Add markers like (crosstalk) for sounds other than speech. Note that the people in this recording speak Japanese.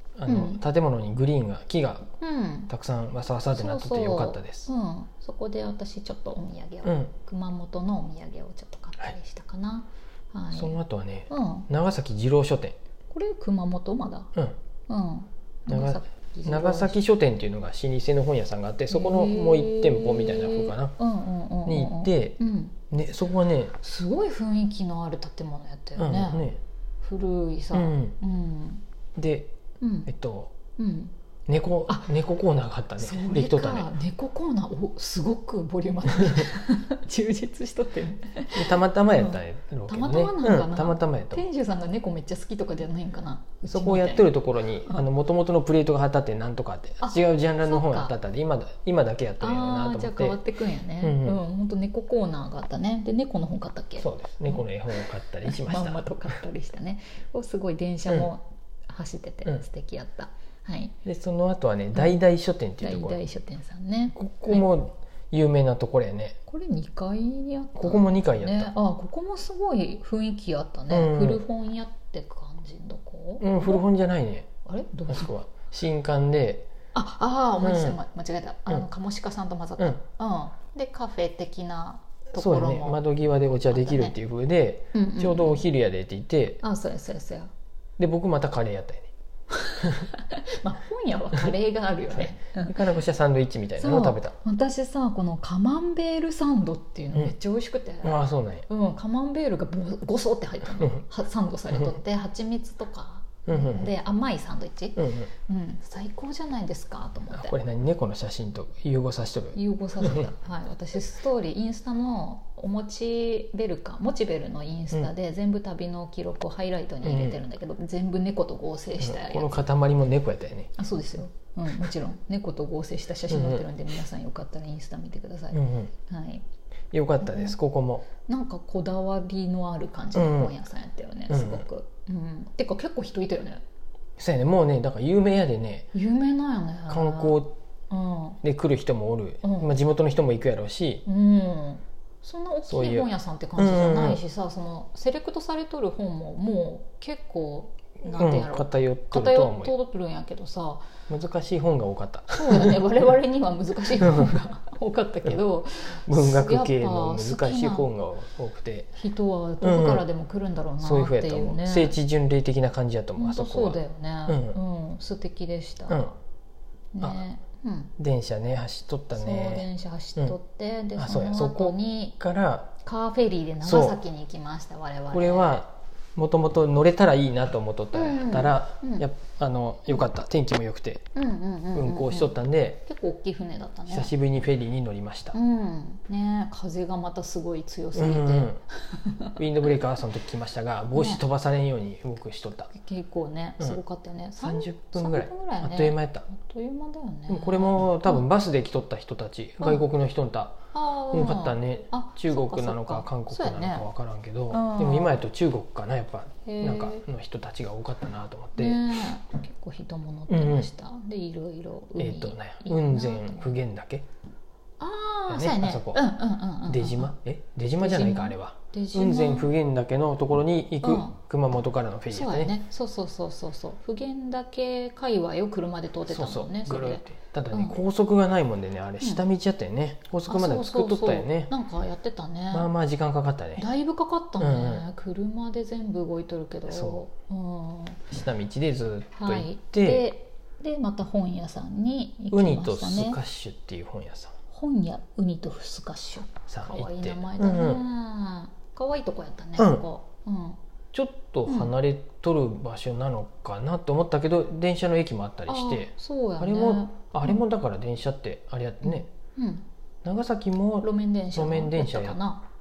あうのん建物にグリーンが木がうんたくさんわさわさってなっててよかったですそうそううん、そこで私ちょっとお土う産を、ん熊本のお土産をちょっと買ったりしたかな、はいその後はねうん、長崎二郎書店これ熊本まだうんうん長長崎書店っていうのが老舗の本屋さんがあってそこのもう1店舗みたいな方かな、うんうんうんうんうんに行ってうん、ね、そこはね,、すごい雰囲気のある建物やったうよんね,、ね古いさ、ううんん、うんでうんえっとうん猫あ猫コーナーがあったねそでれきとったねか猫コーナーおすごくボリュームあってね (laughs) 充実しとってねでたまたまやったんやろうけどね、たまたまなんかなうんたまたまやった店主さんが猫めっちゃ好きとかじゃないんかなそこをやってるとところにうんもともとのプレートが貼ったってなんとかってあ違うジャンルの本やったったで今だ今だけやったんやろうあなあーとじゃ思あって変わってくんやねうんうんうん、ほんと猫コーナーがあったねで猫の本買ったっけそうです猫の絵本を買ったりしましまたんまと買ったりしたねおすごい電車も走っててうん素敵やった、はいでその後はね大々書店っていうと大ころ々書店さんねここも有名なところやねこれ2階にあったここも2回やった、ねあここもすごい雰囲気あったね、うん古本屋って感じのとこ、うん、古本じゃないね、あれどうあそこは。新刊で、ああー思い出した、うんま間違えたあのうんカモシカさんと混ざった、ううんん、でカフェ的なとそこうやろね、も、窓際でお茶できるっていう風で、うんうんちょうどお昼やでって言って、あそうやそうやそうやで、僕またカレーやったよね。まあ本屋はカレーがあるよね、うんで、かなこしはサンドイッチみたいなそのうを食べた。私さこのカマンベールサンドっていうのめっちゃ美味しくて、ああ、そうなんや。うんカマンベールがぼごそって入ったうの、んはサンドされとって蜂蜜とかうんうんで甘いサンドイッチ、うんうん、うん、最高じゃないですかと思っあてこれ何猫の写真と融合させとる融合さ (laughs) せた、はい、私ストーリーインスタのおもちベルかもちベルのインスタで全部旅の記録をハイライトに入れてるんだけど、全部猫と合成したやつ、この塊も猫やったよね、あそうですよ、うん、もちろん猫と合成した写真載ってるんで、皆さんよかったらインスタ見てください、うんうん、はいよかったです、ここもなんかこだわりのある感じの本屋さんやったよね、うんすごく、うん、てか結構人いたよねそうやねもうねだから有名やでね有名なんやね観光うんで来る人もおる、うんまあ、地元の人も行くやろうし、うんそんな大そうきいいう本屋さんって感じじゃないしさ、そのセレクトされとる本ももう結構うなんていうんやん、ろ、偏っとるとは偏思っうよとるんやけどさ難しい本が多かったそうやね (laughs) 我々には難しい本が多かったけど文学系の難しい本が多くて人はどこからでも来るんだろうなそういうふうやってとい思うう、ね聖地巡礼的な感じやと思う本あ当そそこうだよは、ね、ううん素敵でした、うん、あね、うん、電車ね走っとったそうね電車走っとって、であそそうやのそこ後にからカーフェリーで長崎に行きました我々これはもともと乗れたらいいなと思っとったら、うんうんやっあのよかった天気も良くてうんうんうんうんうん運航しとったんで、結構大きい船だったね久しぶりにフェリーに乗りました、うんね風がまたすごい強うすぎんて、うんウィンドブレーカーはその時来ましたが帽子飛ばされんように動くしとった、結構ねうんすごかったよね、三30分ぐらい30分ぐらいねあっという間やった、あっという間だよねでもこれも多分バスで来とった人たち、うん外国の人たあー多かったね、あ中国なのそかっ韓国そうなのやねか分からんけど、うんでも今やと中国かなやっぱへーなんかの人たちが多かったなと思って、ねえ結構人も乗ってました、でいろいろえ海っ、とねいいな雲仙普賢岳ああ、ねそうやねあそこうんうんうんうんうん出島え出島じゃないかあれは出島雲仙普賢岳のところに行く、うん熊本からのフェリーそだうねやねそうそうそうそうそう普賢岳界隈を車で通ってそたうそもうんねぐれるってただね、うん高速がないもんでねあれん下道やったよね、高速まであ作っとったよねそうそうそうなんかやってたね、まあまあ時間かかったねだいぶかかったね、うんう車で全部動いとるけど、そうん、は下道でずっと行っいて、ででまた本屋さんに行ウきニまとしたスねカッシュっていう本屋さん本屋ウニとフスカッシュさかん行わいっいて名前だね、う可んう愛んかわいいとこやったね、うんここ、うん、ちょっと離れとる場所なのかなと思ったけど、電車の駅もあったりしてあそうやあ,、ねれもあれもだから電車ってあれやってね、うん、長崎も路面電車路面電車だやったかな